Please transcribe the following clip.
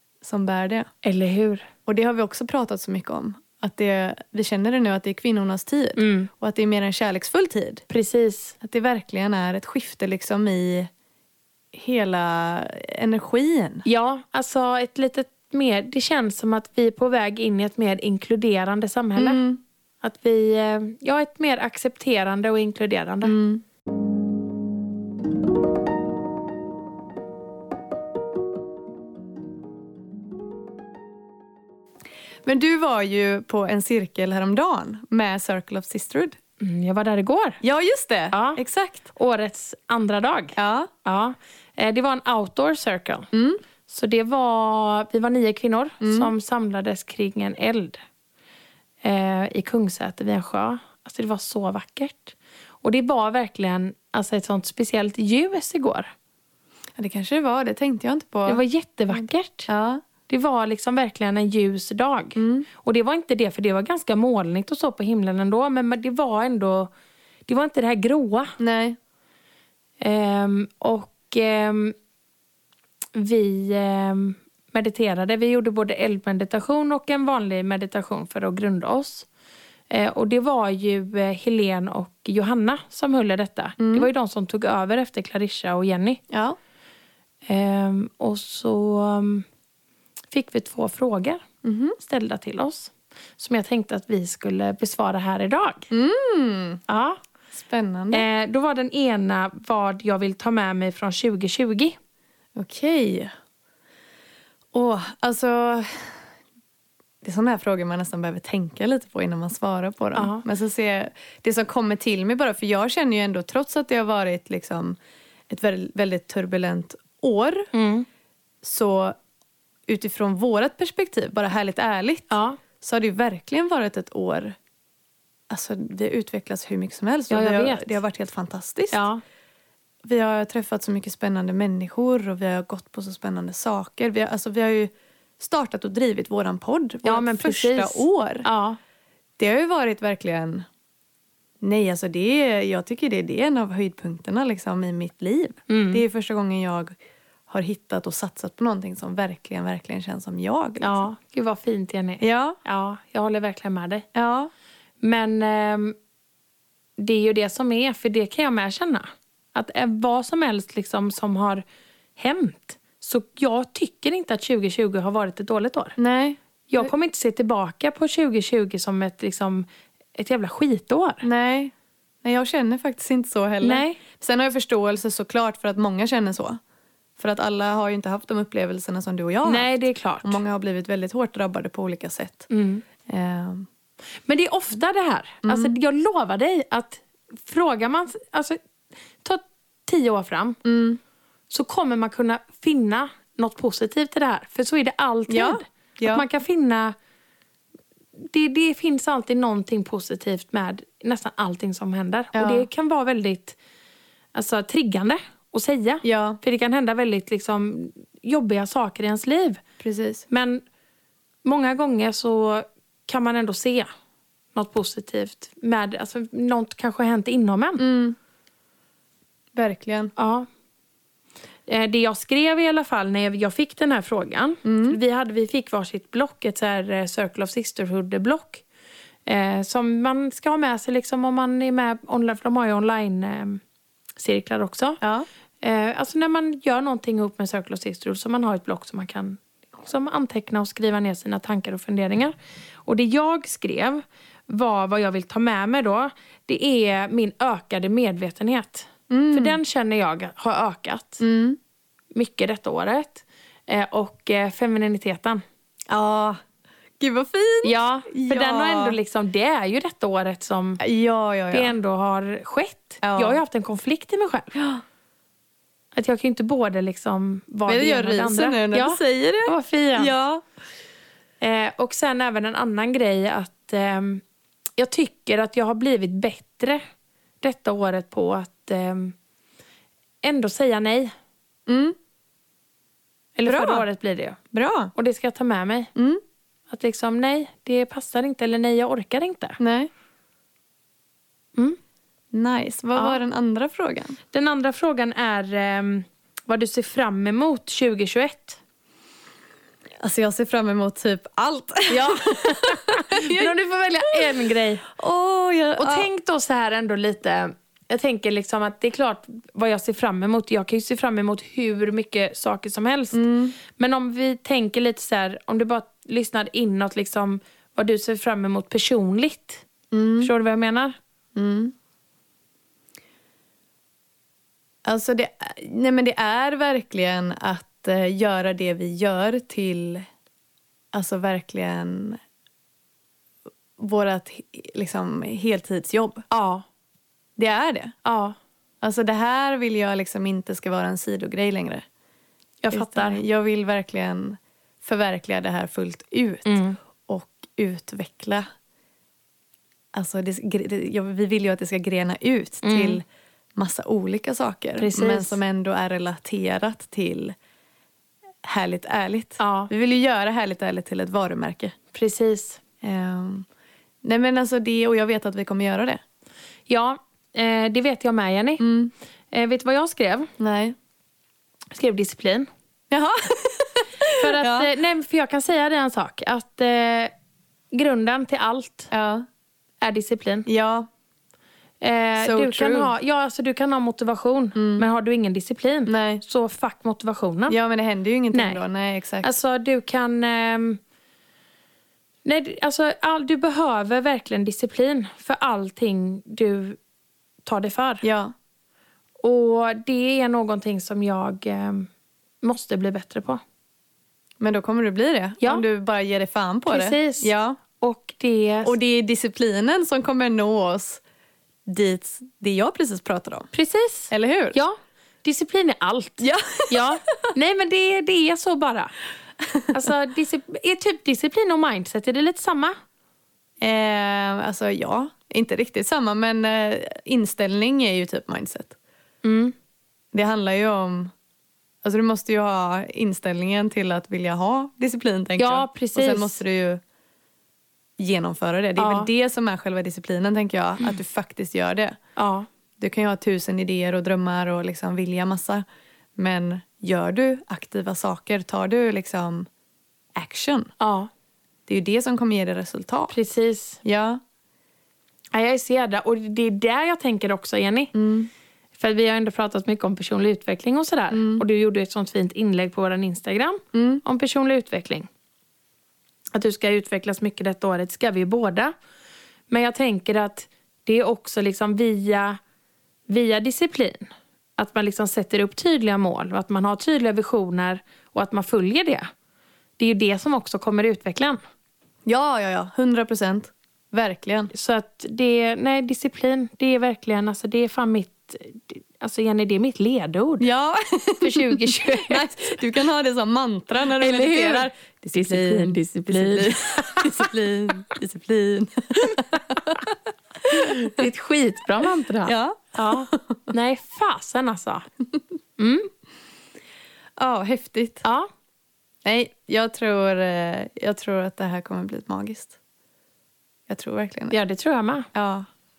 som bär det. Eller hur? Och det har vi också pratat så mycket om. Att det, vi känner det nu att det är kvinnornas tid. Mm. Och att det är mer en kärleksfull tid. Precis. Att det verkligen är ett skifte liksom i hela energin. Ja, alltså ett litet mer... Det känns som att vi är på väg in i ett mer inkluderande samhälle. Mm. Att vi... eh, Ja, ett mer accepterande och inkluderande. Mm. Men du var ju på en cirkel häromdagen med Circle of Sisterhood. Mm, jag var där igår. Ja, just det. Ja. Exakt. Årets andra dag. Ja. Ja. Eh, Det var en outdoor circle. Mm. Så det var... Vi var nio kvinnor som samlades kring en eld eh, i Kungsäter vid en sjö. Alltså det var så vackert. Och det var verkligen alltså ett sånt speciellt ljus igår. ja, det kanske det var. Det tänkte jag inte på. Det var jättevackert. ja. Det var liksom verkligen en ljus dag. Och det var inte det, för det var ganska molnigt och så på himlen ändå. Men det var ändå, det var inte det här gråa. Nej. Ehm, och ehm, vi ehm, mediterade. Vi gjorde både eldmeditation och en vanlig meditation för att grunda oss. Eh, och det var ju eh, Helen och Johanna som höll i detta. Det var ju de som tog över efter Clarissa och Jenny. Ja. Ehm, och så ehm, fick vi två frågor ställda till oss som jag tänkte att vi skulle besvara här idag. Ja. Spännande. Eh, då var den ena vad jag vill ta med mig från 2020. Okej. Åh, alltså... Det är sådana här frågor man nästan behöver tänka lite på innan man svarar på dem. Ja. Men så ser jag det som kommer till mig bara, för jag känner ju ändå trots att det har varit liksom ett väl- väldigt turbulent år, så utifrån vårt perspektiv, bara härligt ärligt, Ja. så har det ju verkligen varit ett år Alltså, vi har utvecklats hur mycket som helst. Ja, och jag det, har, vet. det har varit helt fantastiskt. Ja. Vi har träffat så mycket spännande människor och vi har gått på så spännande saker. Vi har, alltså, vi har ju startat och drivit våran podd Ja, vårt men första precis. år. Ja. Det har ju varit verkligen... Nej, alltså det är, jag tycker det, det är en av höjdpunkterna liksom, i mitt liv. Mm. Det är första gången jag har hittat och satsat på någonting som verkligen, verkligen känns som jag. Liksom. ja. Gud vad fint Jenny. Ja. Ja, jag håller verkligen med dig. Ja. Men ehm, det är ju det som är, för det kan jag med känna. Att eh, vad som helst liksom som har hänt. Så jag tycker inte att 2020 har varit ett dåligt år. Nej. Jag kommer inte se tillbaka på 2020 som ett, liksom, ett jävla skitår. Nej. Nej, jag känner faktiskt inte så heller. Nej. Sen har jag förståelse såklart för att många känner så. För att alla har ju inte haft de upplevelserna som du och jag har Nej, det är klart. Och många har blivit väldigt hårt drabbade på olika sätt. Mm. Ehm, Men det är ofta det här. Alltså, jag lovar dig att frågar man... Alltså, ta tio år fram så kommer man kunna finna något positivt i det här. För så är det alltid. Ja, ja. Att man kan finna... Det, det finns alltid någonting positivt med nästan allting som händer. Ja. Och det kan vara väldigt alltså, triggande att säga. ja, För det kan hända väldigt liksom, jobbiga saker i ens liv. precis. Men många gånger så kan man ändå se något positivt. Med, alltså, något kanske har hänt inom en. Verkligen. Ja. Eh, Det jag skrev i alla fall när jag fick den här frågan. Vi, hade, vi fick varsitt block, ett så här eh, Circle of Sisterhood-block. Eh, som man ska ha med sig liksom om man är med online, för de har ju online-cirklar också. Ja. Eh, alltså när man gör någonting ihop med Circle of Sisterhood så man har ett block som man kan liksom anteckna och skriva ner sina tankar och funderingar. Och det jag skrev var vad jag vill ta med mig då. Det är min ökade medvetenhet. För den känner jag har ökat mycket detta året. Eh, och eh, femininiteten. Ja. Gud vad fint! Ja, för Ja. den har ändå liksom, det är ju detta året som Ja, ja, ja. det ändå har skett. Ja. Jag har ju haft en konflikt i mig själv. Att jag kan ju inte både liksom vara Men det det gör ena och det andra. ryser nu när ja. du säger det. Vad fin. Ja. Eh, och sen även en annan grej att ehm, jag tycker att jag har blivit bättre detta året på att ehm, ändå säga nej. Mm. Eller Bra. förra året blir det ju. Bra. Och det ska jag ta med mig. Mm. Att liksom nej, det passar inte eller nej, jag orkar inte. Nej. Mm. Nice. Vad Ja. var den andra frågan? Den andra frågan är ehm, vad du ser fram emot 2021. Alltså jag ser fram emot typ allt. Ja. Men om du får välja en grej. Oh, jag, Och ja. tänk då så här ändå lite. Jag tänker liksom att det är klart vad jag ser fram emot. Jag kan ju se fram emot hur mycket saker som helst. Mm. Men om vi tänker lite så här, om du bara lyssnar inåt liksom vad du ser fram emot personligt. Mm. Förstår du vad jag menar? Alltså det, nej men det är verkligen att eh, göra det vi gör till alltså verkligen vårt liksom, heltidsjobb. Ja. Det är det. Ja, Alltså det här vill jag liksom inte ska vara en sidogrej längre. jag fattar. Utan jag vill verkligen förverkliga det här fullt ut Mm. och utveckla. Alltså det, det, jag- vi vill ju att det ska grena ut till massa olika saker Mm. Precis. men som ändå är relaterat till Härligt ärligt. Ja. Vi vill ju göra Härligt ärligt till ett varumärke. Precis. Ehm, nej men alltså det, och jag vet att vi kommer göra det. Ja, eh, det vet jag med Jenny. Mm. Eh, vet du vad jag skrev? Nej. Jag skrev disciplin. Jaha. För, att, Ja. eh, nej, men för jag kan säga dig en sak. Att eh, grunden till allt ja. är disciplin. Ja. Eh, So du, kan true. Mm. ha, ja, alltså, du kan ha motivation, men har du ingen disciplin Nej. så fuck motivationen. Ja men det händer ju ingenting Nej. då. Nej exakt. Alltså du kan... ehm, nej, du- alltså, all, du behöver verkligen disciplin för allting du tar dig för. ja. Och det är någonting som jag ehm, måste bli bättre på. Men då kommer du bli det. Ja. Om du bara ger dig fan på det. Precis. Ja. Och det... Och det är disciplinen som kommer nå oss dit det jag precis pratade om. precis. Eller hur? Ja. Disciplin är allt. Ja. Ja. Nej, men det, det är så bara. Alltså, discipl- är typ disciplin och mindset, är det lite samma? Eh, alltså ja, inte riktigt samma men eh, inställning är ju typ mindset. Mm. Det handlar ju om... Alltså du måste ju ha inställningen till att vilja ha disciplin tänker Ja, jag. Och precis. sen måste du ju genomföra det. Det är Ja. Mm. väl det som är själva disciplinen tänker jag, att du faktiskt gör det. Ja. Du kan ju ha tusen idéer och drömmar och liksom vilja massa. Men gör du aktiva saker, tar du liksom action. Ja, Det är ju det som kommer ge dig resultat. precis. Ja, Ja, jag är så jädra... Och det är där jag tänker också, Jenny. För att vi har ändå pratat mycket om personlig utveckling och sådär. Och du gjorde ett sånt fint inlägg på vår Instagram om personlig utveckling. Att du ska utvecklas mycket detta året, ska vi ju båda. Men jag tänker att det är också liksom via, via disciplin. Att man liksom sätter upp tydliga mål och att man har tydliga visioner och att man följer det. Det är ju det som också kommer utveckla en. ja, ja, ja. 100 procent. Verkligen. Så att det, nej disciplin, det är verkligen, alltså det är fan mitt, alltså Jenny det är mitt ledord Ja. för 2021. Nice. Du kan ha det som mantra när du Eller hur? mediterar. Disciplin, disciplin. disciplin, disciplin. disciplin. det är ett skitbra mantra. Ja. Ja. Nej fasen alltså. ja, häftigt. Ja, Nej, jag tror, eh, jag tror att det här kommer bli magiskt. Jag tror verkligen det. ja det tror jag med. Ja.